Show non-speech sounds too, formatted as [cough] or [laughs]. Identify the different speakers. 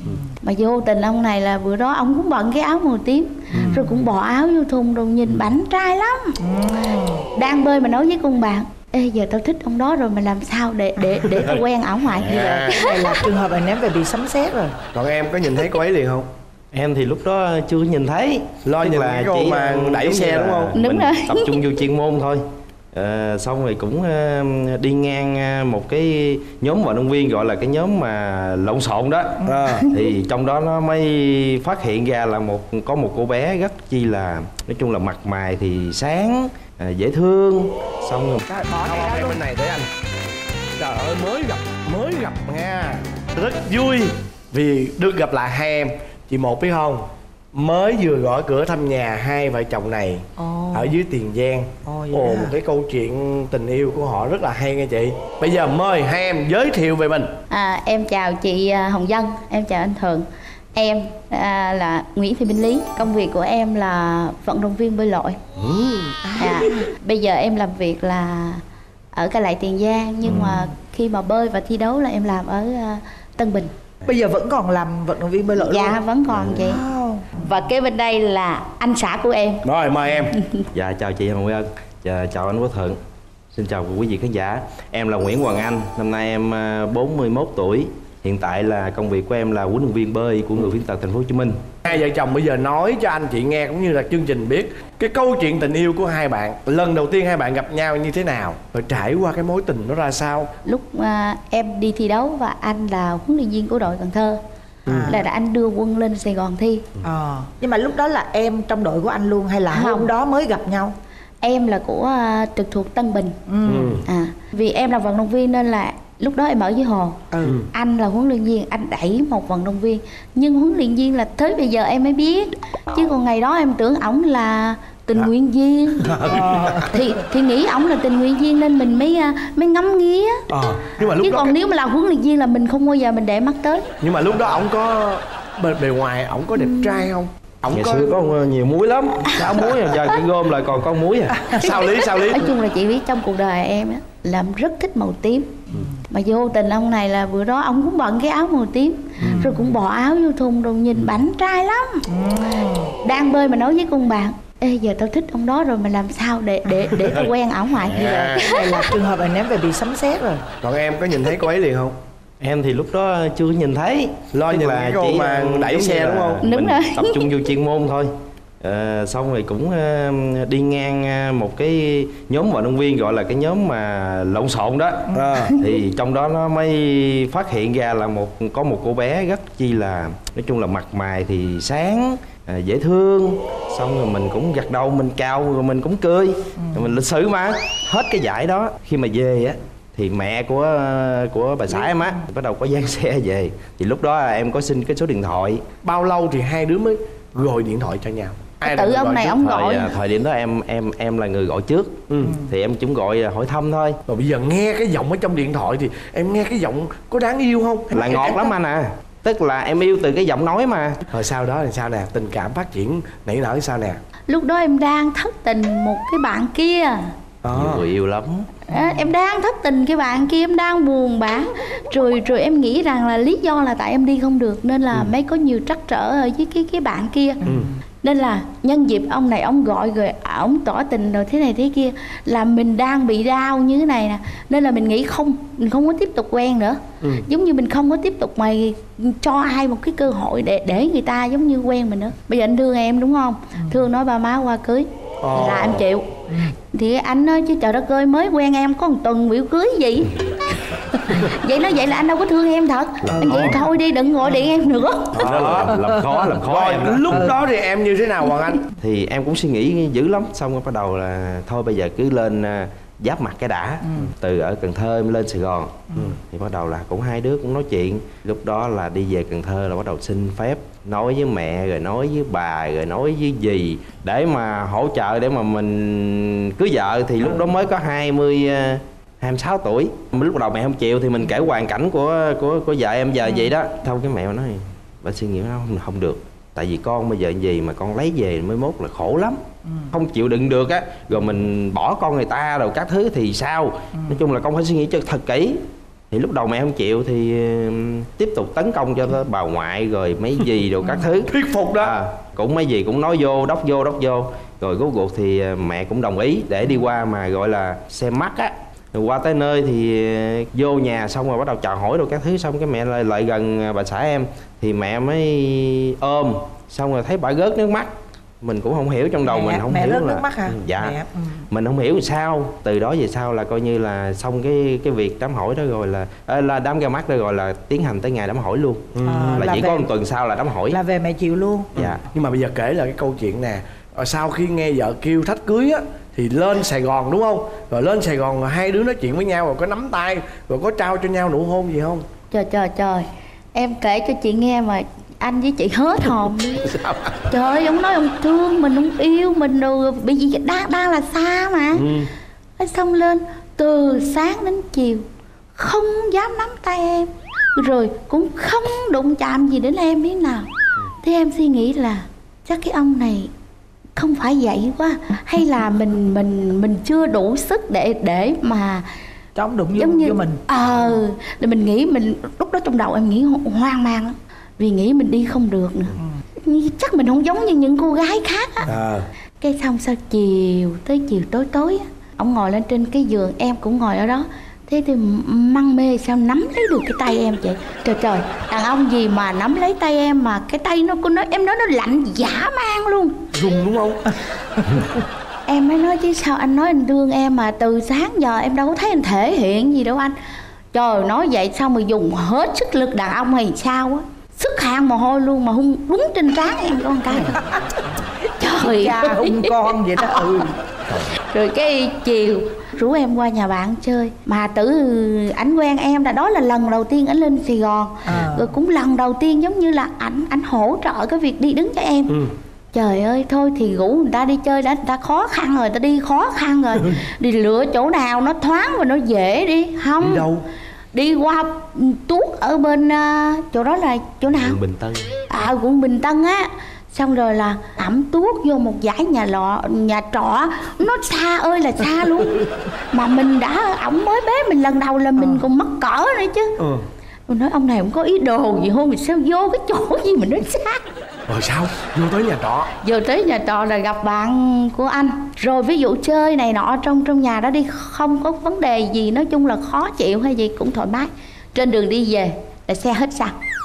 Speaker 1: Mà vô tình ông này là bữa đó ông cũng bận cái áo màu tím rồi cũng bỏ áo vô thùng rồi nhìn bảnh trai lắm. Đang bơi mà nói với con bạn ê giờ tao thích ông đó rồi mà làm sao để để để tao quen ổng ngoại như vậy
Speaker 2: này là trường hợp này ném về bị sấm sét rồi.
Speaker 3: Còn em có nhìn thấy cô ấy liền không?
Speaker 4: Em thì lúc đó chưa nhìn thấy
Speaker 3: Lo
Speaker 4: Tức
Speaker 3: nhìn cái cô mà đẩy xe
Speaker 4: là
Speaker 3: đúng không?
Speaker 1: Đúng
Speaker 4: mình
Speaker 1: rồi.
Speaker 4: tập trung vô chuyên môn thôi Ờ, xong rồi cũng ờ, đi ngang ờ, một cái nhóm vận động viên gọi là cái nhóm mà lộn xộn đó.
Speaker 3: À.
Speaker 4: thì trong đó nó mới phát hiện ra là một có một cô bé rất chi là nói chung là mặt mày thì sáng à, dễ thương. Xong rồi
Speaker 2: Trời, bỏ
Speaker 3: em
Speaker 2: luôn.
Speaker 3: Bên này để anh. Trời ơi mới gặp Mới gặp nha. Rất vui Vì được gặp lại hai em. Chị một biết không Mới vừa gõ cửa thăm nhà hai vợ chồng này
Speaker 2: Ồ.
Speaker 3: Ở dưới Tiền Giang.
Speaker 2: Ồ,
Speaker 3: Ồ
Speaker 2: hả?
Speaker 3: một cái câu chuyện tình yêu của họ rất là hay nha chị. Bây giờ mời hai em giới thiệu về mình.
Speaker 1: À, em chào chị à, Hồng Dân em chào anh Thuận em à, là Nguyễn Thị Minh Lý. Công việc của em là vận động viên bơi lội. À, bây giờ em làm việc là ở Cà Lại Tiền Giang nhưng mà khi mà bơi và thi đấu là em làm ở à, Tân Bình.
Speaker 2: Bây giờ vẫn còn làm vận động viên bơi lội
Speaker 1: dạ
Speaker 2: luôn
Speaker 1: vẫn còn vậy. Và kế bên đây là anh xã của em.
Speaker 3: Rồi mời em. [laughs]
Speaker 4: Dạ chào chị Hồng Ân. Dạ, Chào anh Quốc Thuận Xin chào quý vị khán giả. Em là Nguyễn Hoàng Anh. Năm nay em à, 41 tuổi. Hiện tại là công việc của em là huấn luyện viên bơi của người khuyết tật thành phố Hồ Chí Minh.
Speaker 3: Hai vợ chồng bây giờ nói cho anh chị nghe cũng như là chương trình biết Cái câu chuyện tình yêu của hai bạn. Lần đầu tiên hai bạn gặp nhau như thế nào? Rồi trải qua cái mối tình nó ra sao?
Speaker 1: Lúc à, em đi thi đấu và anh là huấn luyện viên của đội Cần Thơ là đã anh đưa quân lên Sài Gòn thi.
Speaker 2: Ờ. nhưng mà lúc đó là em trong đội của anh luôn hay là
Speaker 1: Không.
Speaker 2: hôm đó mới gặp nhau?
Speaker 1: Em là của à, trực thuộc Tân Bình.
Speaker 2: Ừ.
Speaker 1: à vì em là vận động viên nên là lúc đó em ở dưới hồ.
Speaker 2: Ừ.
Speaker 1: anh là huấn luyện viên anh đẩy một vận động viên. Nhưng huấn luyện viên là tới bây giờ em mới biết. Chứ còn ngày đó em tưởng ổng là tình nguyện viên. [laughs] Thì thì nghĩ ổng là tình nguyện viên nên mình mới à, mới ngắm nghía.
Speaker 3: Ờ Nhưng mà lúc
Speaker 1: chứ
Speaker 3: đó
Speaker 1: còn
Speaker 3: cái-
Speaker 1: nếu mà là huấn luyện viên là mình không bao giờ mình để mắt tới.
Speaker 3: Nhưng mà lúc đó ổng có bề, bề ngoài ổng có đẹp trai không? Ổng
Speaker 4: Ngày
Speaker 3: có
Speaker 4: xưa có ờ, nhiều muối lắm. Sáu muối rồi giờ cái gom lại còn con muối à. [laughs]
Speaker 3: Sao lý sao lý?
Speaker 1: nói chung là chị biết trong cuộc đời em á là rất thích màu tím. Mà vô tình ông này là bữa đó ông cũng bận cái áo màu tím rồi cũng bỏ áo vô thùng rồi nhìn bảnh trai lắm. Đang bơi mà nói với con bạn ê giờ tao thích ông đó rồi mà làm sao để để để tao [laughs] quen ổng ngoại như vậy
Speaker 3: À.
Speaker 2: cái này là trường hợp này ném về bị sấm sét rồi
Speaker 3: Còn em có nhìn thấy cô ấy liền không?
Speaker 4: Em thì lúc đó chưa nhìn thấy
Speaker 3: Lo
Speaker 4: Tức
Speaker 3: nhìn cái cô
Speaker 4: chỉ,
Speaker 3: mà
Speaker 4: ờ,
Speaker 3: đẩy xe đúng
Speaker 4: là
Speaker 3: không?
Speaker 1: Đúng rồi.
Speaker 4: tập trung vô [laughs] chuyên môn thôi Ờ, xong rồi cũng ờ, đi ngang ờ, một cái nhóm vận động viên gọi là cái nhóm mà lộn xộn đó
Speaker 3: À.
Speaker 4: thì trong đó nó mới phát hiện ra là một có một cô bé rất chi là nói chung là mặt mày thì sáng à, dễ thương xong rồi mình cũng gật đầu mình cao rồi mình cũng cười rồi mình lịch sử mà hết cái giải đó khi mà về á thì mẹ của của bà xã em á bắt đầu có dán xe về thì lúc đó em có xin cái số điện thoại
Speaker 3: Bao lâu thì hai đứa mới gọi điện thoại cho nhau? Ai
Speaker 1: tự ông này
Speaker 3: trước?
Speaker 1: ông
Speaker 4: thời
Speaker 1: gọi
Speaker 4: à, thời điểm đó em em em là người gọi trước
Speaker 3: Ừ.
Speaker 4: thì em cũng gọi à, hỏi thăm thôi
Speaker 3: Rồi bây giờ nghe cái giọng ở trong điện thoại thì em nghe cái giọng có đáng yêu không?
Speaker 4: Là ngọt lắm anh à tức là em yêu từ cái giọng nói mà.
Speaker 3: Rồi sau đó thì sao nè? Tình cảm phát triển nảy nở sao nè?
Speaker 1: lúc đó em đang thất tình một cái bạn kia.
Speaker 3: Đó.
Speaker 4: nhiều người yêu lắm.
Speaker 1: Đó, em đang thất tình cái bạn kia em đang buồn bã. Rồi rồi em nghĩ rằng là lý do là tại em đi không được nên là mới có nhiều trắc trở ở với cái cái bạn kia nên là nhân dịp ông này ông gọi rồi ông tỏ tình rồi thế này thế kia là mình đang bị đau như thế này nè. Nên là mình nghĩ không mình không có tiếp tục quen nữa. Giống như mình không có tiếp tục mày cho ai một cái cơ hội để để người ta giống như quen mình nữa. Bây giờ anh thương em đúng không? Thương nói ba má qua cưới.
Speaker 3: Ồ.
Speaker 1: là em chịu thì anh nói chứ trời đất ơi mới quen em có một tuần biểu cưới gì [laughs] vậy nói vậy là anh đâu có thương em thật anh vậy thôi đi đừng gọi điện em nữa
Speaker 4: đó là làm, làm khó làm khó [laughs]
Speaker 3: Rồi
Speaker 4: em đó.
Speaker 3: lúc đó thì em như thế nào Hoàng Anh?
Speaker 4: thì em cũng suy nghĩ dữ lắm xong rồi bắt đầu là thôi bây giờ cứ lên à, giáp mặt cái đã từ ở Cần Thơ em lên Sài Gòn. Thì bắt đầu là cũng hai đứa cũng nói chuyện. Lúc đó là đi về Cần Thơ là bắt đầu xin phép nói với mẹ rồi nói với bà rồi nói với dì để mà hỗ trợ để mà mình cưới vợ. Thì lúc đó mới có 20 à, 26 tuổi. Lúc đầu mẹ không chịu thì mình kể hoàn cảnh của của của vợ em giờ vậy đó. Thôi cái mẹ nói bà suy nghĩ nó không, không được tại vì con bây giờ gì mà con lấy về mới mốt là khổ lắm. Không chịu đựng được á rồi mình bỏ con người ta rồi các thứ thì sao? Nói chung là con phải suy nghĩ cho thật kỹ. Thì lúc đầu mẹ không chịu thì ừ, tiếp tục tấn công cho bà ngoại rồi mấy gì đồ các thứ. [laughs]
Speaker 3: Thuyết phục đó.
Speaker 4: À, cũng mấy gì cũng nói vô đốc vô đốc vô. Rồi rốt cuộc thì ờ, mẹ cũng đồng ý để đi qua mà gọi là xem mắt á rồi qua tới nơi thì ờ, vô nhà xong rồi bắt đầu chào hỏi rồi các thứ xong cái mẹ lại, lại gần ờ, bà xã em. Thì mẹ mới ôm xong rồi thấy bà rớt nước mắt. Mình cũng không hiểu trong đầu
Speaker 2: Mẹ-
Speaker 4: mình không
Speaker 2: mẹ
Speaker 4: hiểu
Speaker 2: rớt
Speaker 4: là
Speaker 2: nước mắt hả?
Speaker 4: Ừ, dạ.
Speaker 2: Mẹ, ừ.
Speaker 4: mình không hiểu sao từ đó về sau là coi như là xong cái cái việc đám hỏi đó rồi là là đám ra mắt đó rồi là tiến hành tới ngày đám hỏi luôn.
Speaker 2: Ờ,
Speaker 4: là,
Speaker 2: là
Speaker 4: chỉ
Speaker 2: về-
Speaker 4: có một tuần sau là đám hỏi.
Speaker 2: là về mẹ chịu luôn.
Speaker 4: Dạ.
Speaker 3: Nhưng mà bây giờ kể là cái câu chuyện nè. Ờ, sau khi nghe vợ kêu thách cưới á thì lên Sài Gòn đúng không? Rồi lên Sài Gòn rồi hai đứa nói chuyện với nhau rồi có nắm tay rồi có trao cho nhau nụ hôn gì không?
Speaker 1: trời trời trời. Em kể cho chị nghe mà anh với chị hết hồn đi. [laughs] Trời ơi ông nói ông thương mình ông yêu mình rồi bị gì đang đang là xa mà. Thế xong lên từ sáng đến chiều không dám nắm tay em. Rồi cũng không đụng chạm gì đến em thế nào. Thế em suy nghĩ là chắc cái ông này không phải vậy quá. Hay là mình mình mình chưa đủ sức để để mà
Speaker 2: trống đụng
Speaker 1: giống như
Speaker 2: vô mình.
Speaker 1: Ờ là mình nghĩ mình lúc đó trong đầu em nghĩ ho- hoang mang lắm. Vì nghĩ mình đi không được nữa. Nhưng chắc mình không giống như những cô gái khác á.
Speaker 3: Ờ
Speaker 1: cái xong sau chiều tới chiều tối tối á ông ngồi lên trên cái giường em cũng ngồi ở đó thế thì măng mê sao nắm lấy được cái tay em vậy? Trời trời đàn ông gì mà nắm lấy tay em mà cái tay nó cô nói em nói nó lạnh dã man luôn.
Speaker 3: Rung đúng không? [laughs]
Speaker 1: em mới nói chứ sao anh nói anh thương em mà từ sáng giờ em đâu có thấy anh thể hiện gì đâu anh. Trời nói vậy sao mà dùng hết sức lực đàn ông hay sao á? Sức hạn mồ hôi luôn mà hung đúng trên trán em con cái. [laughs] Trời
Speaker 2: cha hung con vậy đó ừ.
Speaker 1: Rồi cái chiều rủ em qua nhà bạn chơi. Mà tử ảnh quen em là đó là lần đầu tiên ảnh lên sài gòn.
Speaker 2: À.
Speaker 1: rồi cũng lần đầu tiên giống như là ảnh ảnh hỗ trợ cái việc đi đứng cho em.
Speaker 3: Ừ.
Speaker 1: trời ơi thôi thì rủ người ta đi chơi đã người ta khó khăn rồi ta đi khó khăn rồi. Đi lựa chỗ nào nó thoáng và nó dễ đi. Không.
Speaker 3: Đi đâu?
Speaker 1: đi qua tuốt ở bên à, chỗ đó là chỗ nào?
Speaker 4: Bình Tân.
Speaker 1: À quận Bình Tân á xong rồi là ẩm tuốt vô một dãy nhà lọ nhà trọ. Nó xa ơi là xa luôn. Mà mình đã ổng mới bế mình lần đầu là mình còn mắc cỡ nữa chứ.
Speaker 3: Ừ.
Speaker 1: mình nói ông này không có ý đồ gì không sao vô cái chỗ gì mà nó xa
Speaker 3: Rồi sao? Vô tới nhà trọ.
Speaker 1: Giờ tới nhà trọ là gặp bạn của anh. Rồi ví dụ chơi này nọ trong trong nhà đó đi không có vấn đề gì nói chung là khó chịu hay gì cũng thoải mái. Trên đường đi về là xe hết xăng